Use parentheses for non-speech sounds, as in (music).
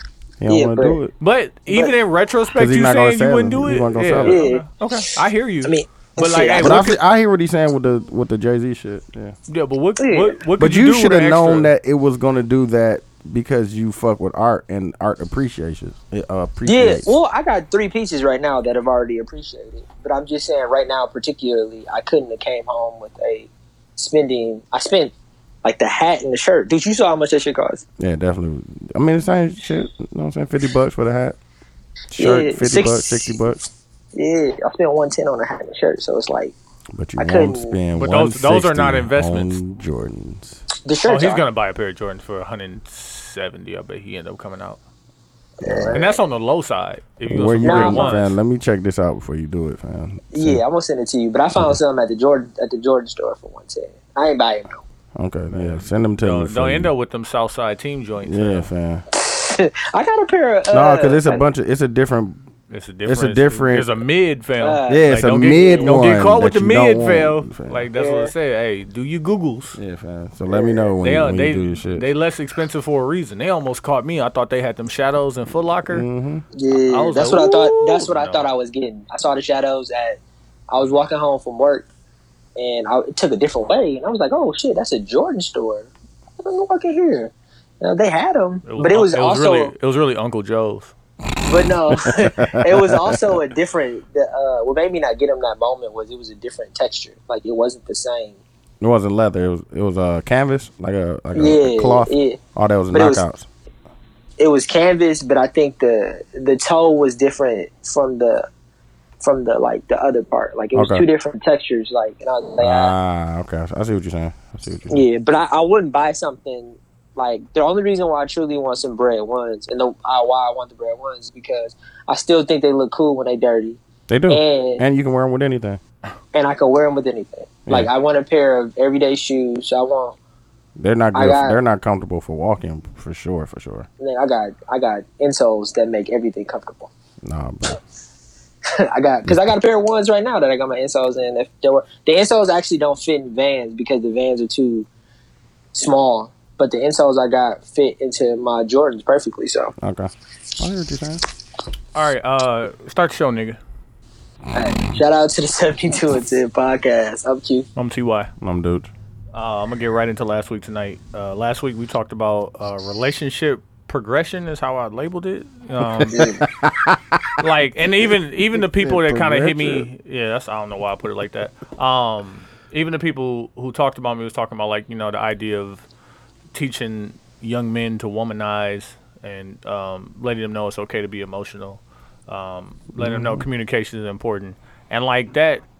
He don't Yeah, want to but- do it. But even in retrospect, 'Cause he's you not gonna saying you sell wouldn't them. do it. He's not gonna yeah. sell them. Yeah. Okay, I hear you. I mean, but like, shit, hey, I- But I, what feel, I hear what he's saying with the with the Jay Z shit. Yeah. could- yeah, but what, Yeah. what, what But could you, you do should with have an known extra? that it was gonna do that because you fuck with art and art appreciation. It, uh, Yeah, appreciates. well, I got three pieces right now that have already appreciated, but I'm just saying right now, particularly, I couldn't have came home with a spending. I spent like the hat and the shirt. Dude, you saw how much that shit cost? Yeah, definitely. I mean, the same shit. You know what I'm saying? 50 bucks for the hat. Shirt, Yeah, 50 six- bucks, 60 bucks. Yeah, I spent one ten on a hat and a shirt, so it's like But you I won't couldn't- spend But those- those are not 160 investments. on Jordans. the Oh, shirt. he's gonna buy a pair of Jordans for 170. I bet he end up coming out, and that's on the low side. If you Where you Nah, getting, going my fam? one, Let me check this out before you do it, fam. Yeah, I'm gonna send it to you. But I found some at the Jordan at the Jordan store for one ten. I ain't buying no. Okay, yeah. Send them to me. don't, fam. don't end up with them Southside team joints. Yeah, fam. I got a pair of. Uh, No, because it's a bunch of, it's a different. It's a different. different- It's a mid fail. Uh, Yeah, it's a don't mid Get, don't one. get caught with the that you don't mid want, fail. fam. Like that's what I say. Hey, do your Googles. yeah, fam. So let me know when, They you, are- when they you do your shit. they less expensive for a reason. They almost caught me. I thought they had them shadows in Foot Locker. Mm. Mm-hmm. Yeah, I was that's like, what I thought. That's what "Ooh." I thought I was getting. I saw the shadows at. I was walking home from work, and I it took a different way, and I was like, "Oh shit, that's a Jordan store. I don't know what I here." Now, they had them, but it was also, really, it was really Uncle Joe's. (laughs) but no, it was also a different. The, uh, what made me not get them that moment was it was a different texture. Like it wasn't the same. It wasn't leather. It was it was uh, canvas, like a like a Yeah, cloth. yeah. All that was But it was- knockouts. it was canvas, but I think the the toe was different from the from the like the other part. Like it was Okay. two different textures. Like and I was like, ah. Ah, okay. I see what you're saying. I see what you're saying. Yeah, but I, I wouldn't buy something like the only reason why I truly want some bread ones and the uh, why I want the bread ones is because I still think they look cool when they dirty They do, And- and you can wear them with anything. and I can wear them with anything. Like I want a pair of everyday shoes. I want They're not I good. got- they're not comfortable for walking for sure. For sure. man, I got I got insoles that make everything comfortable. Nah, bro. (laughs) I got because I got a pair of ones right now that I got my insoles in. If they were, the insoles actually don't fit in Vans because the Vans are too small. But the insoles I got fit into my Jordans perfectly. So Okay. I hear what you're saying. All right, uh, start the show, nigga. shout out to the (laughs) seventy two and ten podcast. I'm (laughs) Q. I'm TY. I'm dude. Uh, I'm gonna get right into last week tonight. Uh, last week we talked about uh, relationship progression is how I labeled it. Um, like, and even even the people that kind of hit me, yeah, that's I don't know why I put it like that. Um, even the people who talked about me was talking about like you know the idea of teaching young men to womanize and um, letting them know it's okay to be emotional, um, letting them know communication is important, and like that